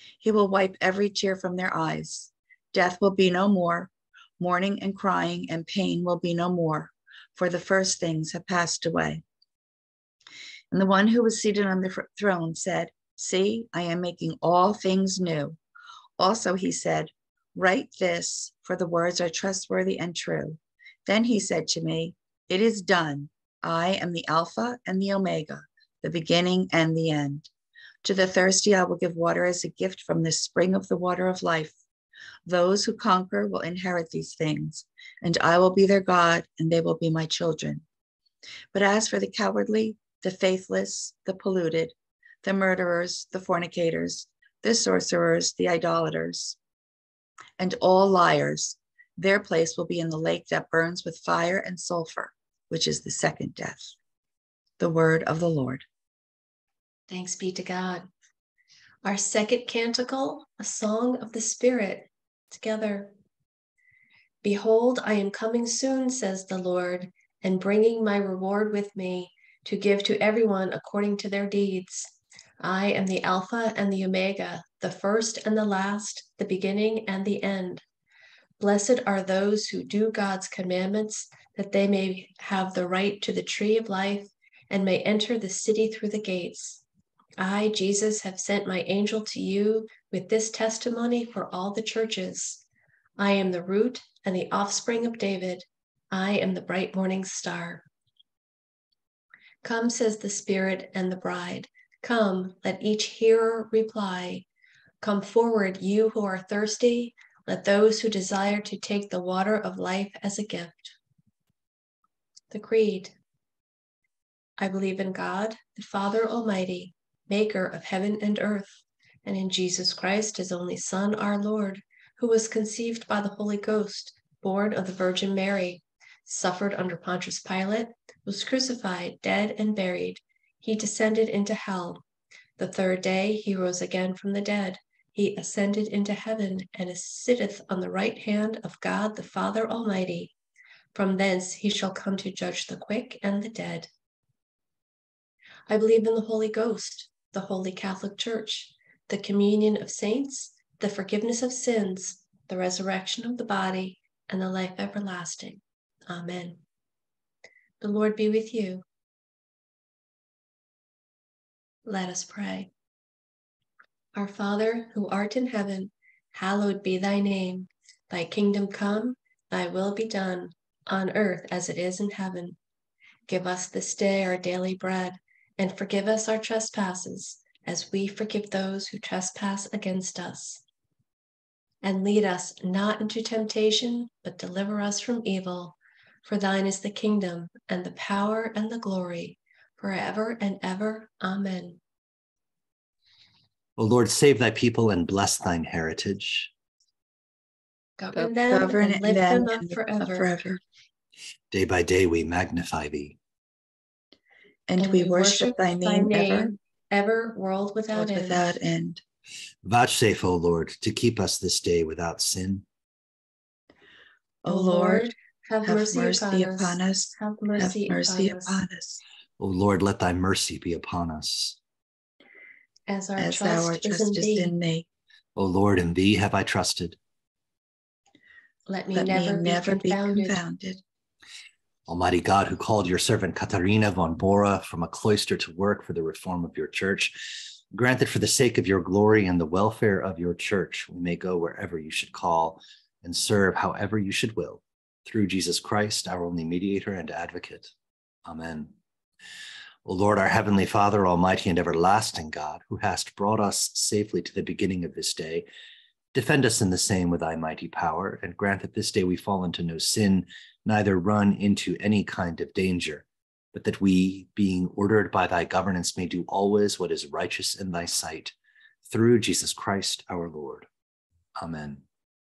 He will wipe every tear from their eyes. Death will be no more. Mourning and crying and pain will be no more, for the first things have passed away. And the one who was seated on the throne said, See, I am making all things new. Also, he said, Write this, for the words are trustworthy and true. Then he said to me, It is done. I am the Alpha and the Omega, the beginning and the end. To the thirsty, I will give water as a gift from the spring of the water of life. Those who conquer will inherit these things, and I will be their God, and they will be my children. But as for the cowardly, the faithless, the polluted, the murderers, the fornicators, the sorcerers, the idolaters, and all liars. Their place will be in the lake that burns with fire and sulfur, which is the second death. The word of the Lord. Thanks be to God. Our second canticle, a song of the Spirit, together. Behold, I am coming soon, says the Lord, and bringing my reward with me to give to everyone according to their deeds. I am the Alpha and the Omega, the first and the last, the beginning and the end. Blessed are those who do God's commandments, that they may have the right to the tree of life and may enter the city through the gates. I, Jesus, have sent my angel to you with this testimony for all the churches. I am the root and the offspring of David. I am the bright morning star. Come, says the Spirit and the bride. Come, let each hearer reply. Come forward, you who are thirsty. Let those who desire to take the water of life as a gift. The Creed. I believe in God, the Father Almighty, maker of heaven and earth, and in Jesus Christ, his only Son, our Lord, who was conceived by the Holy Ghost, born of the Virgin Mary, suffered under Pontius Pilate, was crucified, dead, and buried he descended into hell. The third day he rose again from the dead. He ascended into heaven and sitteth on the right hand of God the Father Almighty. From thence he shall come to judge the quick and the dead. I believe in the Holy Ghost, the Holy Catholic Church, the communion of saints, the forgiveness of sins, the resurrection of the body, and the life everlasting. Amen. The Lord be with you. Let us pray. Our Father, who art in heaven, hallowed be thy name. Thy kingdom come, thy will be done, on earth as it is in heaven. Give us this day our daily bread, and forgive us our trespasses, as we forgive those who trespass against us. and lead us not into temptation, but deliver us from evil. For thine is the kingdom, and the power, and the glory, forever and ever. Amen. O Lord, save thy people and bless thine heritage. Govern them Govern and lift them, them up forever. forever. Day by day we magnify thee. And, and we, we, worship, worship thy name, name ever, ever, world without, world end. without end. Vouchsafe, O Lord, to keep us this day without sin. O Lord, have, have mercy, mercy upon, upon us. us. Have mercy, have mercy upon, upon us. us. O Lord, let thy mercy be upon us. As our As trust, our trust is, in, is in thee. O Lord, in thee have I trusted. Let me, let never, me be, never confounded. be confounded. Almighty God, who called your servant Katarina von Bora from a cloister to work for the reform of your church, Grant that for the sake of your glory and the welfare of your church, we may go wherever you should call and serve however you should will, through Jesus Christ, our only mediator and advocate. Amen. O Lord, our heavenly Father, almighty and everlasting God, who hast brought us safely to the beginning of this day, defend us in the same with thy mighty power, and grant that this day we fall into no sin, neither run into any kind of danger but that we, being ordered by thy governance, may do always what is righteous in thy sight, through Jesus Christ our Lord. Amen.